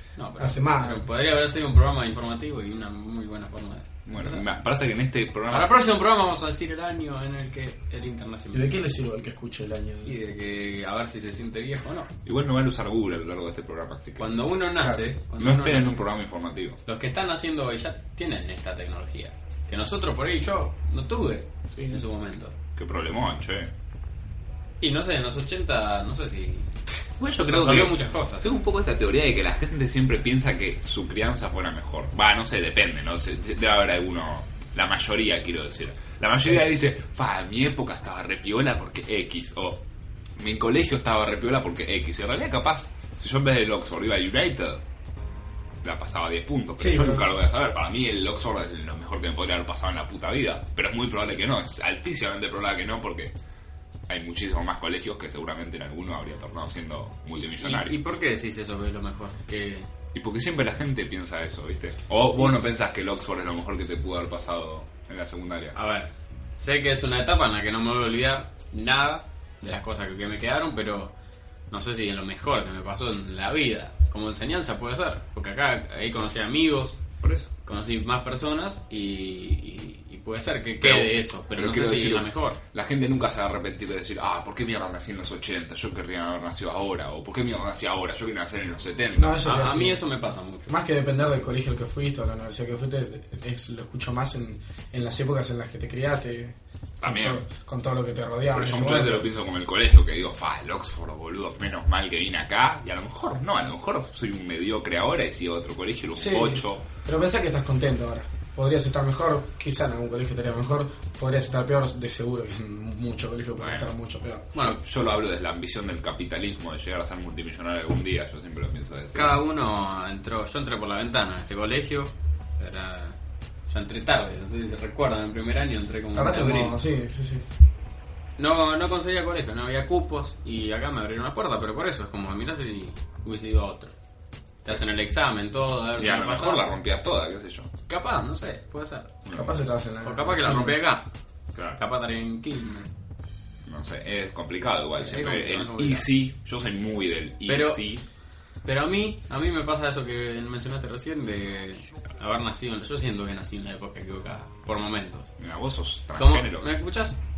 No, Hace más. pero podría haber sido un programa informativo y una muy buena forma de. Bueno, me parece que en este Para programa... el próximo programa vamos a decir el año en el que el internet se ¿Y de qué le sirve el que escuche el año? Y de que a ver si se siente viejo o no. Igual no van a usar Google a lo largo de este programa, así que... Cuando uno nace. Claro. cuando No uno esperen nace- un programa informativo. Los que están haciendo hoy ya tienen esta tecnología. que nosotros por ahí yo no tuve Sí. en su momento. Qué problemón, che. Y no sé, en los 80, no sé si. Bueno, yo creo que vio muchas cosas. Tengo un poco esta teoría de que la gente siempre piensa que su crianza fuera mejor. Va, no sé, depende, ¿no? Se- se- Debe haber alguno. La mayoría, quiero decir. La mayoría dice, fa, mi época estaba repiola porque X. O mi colegio estaba repiola porque X. Y en realidad, capaz, si yo en vez del Oxford iba a United, la pasaba 10 puntos. Pero Sí, yo pero- nunca lo voy a saber. Para mí, el Oxford es lo mejor que me podría haber pasado en la puta vida. Pero es muy probable que no. Es altísimamente probable que no porque. Hay muchísimos más colegios que seguramente en alguno habría tornado siendo multimillonario. ¿Y, y por qué decís eso que es lo mejor? Que Y porque siempre la gente piensa eso, ¿viste? O vos no pensás que el Oxford es lo mejor que te pudo haber pasado en la secundaria. A ver, sé que es una etapa en la que no me voy a olvidar nada de las cosas que, que me quedaron, pero no sé si es lo mejor que me pasó en la vida. Como enseñanza puede ser, porque acá ahí conocí amigos, Por eso. conocí más personas y, y- y puede ser que Pero- quede eso, pero, no sé quiero si es decir, la mejor. La gente nunca se va a arrepentir de decir, ah, ¿por qué mierda nací en los 80? Yo querría haber nacido ahora. O ¿por qué mierda nací ahora? Yo quería nacer en los 70. No, eso A, es Ah, a mí eso me pasa mucho. Más que depender del colegio al que fuiste o la universidad que fuiste, es, lo escucho más en, en las épocas en las que te criaste. También. Con todo, con todo lo que te rodeaba. Pero yo en muchas ese veces lo momento. pienso como el colegio, que digo, fa, el Oxford, boludo, menos mal que vine acá. Y a lo mejor no, a lo mejor soy un mediocre ahora y si iba a otro colegio, un Sí, 8. Pero pensá que estás contento ahora. Podrías estar mejor, quizá en algún colegio estaría mejor, podrías estar peor, de seguro que en muchos colegios podrías Bueno. estar mucho peor. Bueno, Yo lo hablo desde la ambición del capitalismo de llegar a ser multimillonario algún día. Yo siempre lo pienso de ese Cada uno entró, yo entré por la ventana en este colegio, era, yo entré tarde, no sé si se recuerdan, en primer año entré como... en Tardaste abril. como, sí, sí, sí. No, no conseguía colegio, no había cupos y acá me abrieron la puerta, pero por eso es como, mirá si hubiese ido a otro. Te hacen el examen, todo, a ver Y si a me lo pasaba. mejor la rompías toda, qué sé yo. Capaz, no sé, puede ser. Capaz estabas en la. O capaz que la rompí acá. Claro. Capaz estaría en Quilmes. No sé, es complicado igual. Es Siempre complicado, el complicado. easy, yo soy muy del easy. Pero- Pero a mí, a mí me pasa eso que mencionaste recién de haber nacido, en- yo siento que nací en la época equivocada, por momentos. Mira, vos sos Como- transgénero. ¿Me escuchás?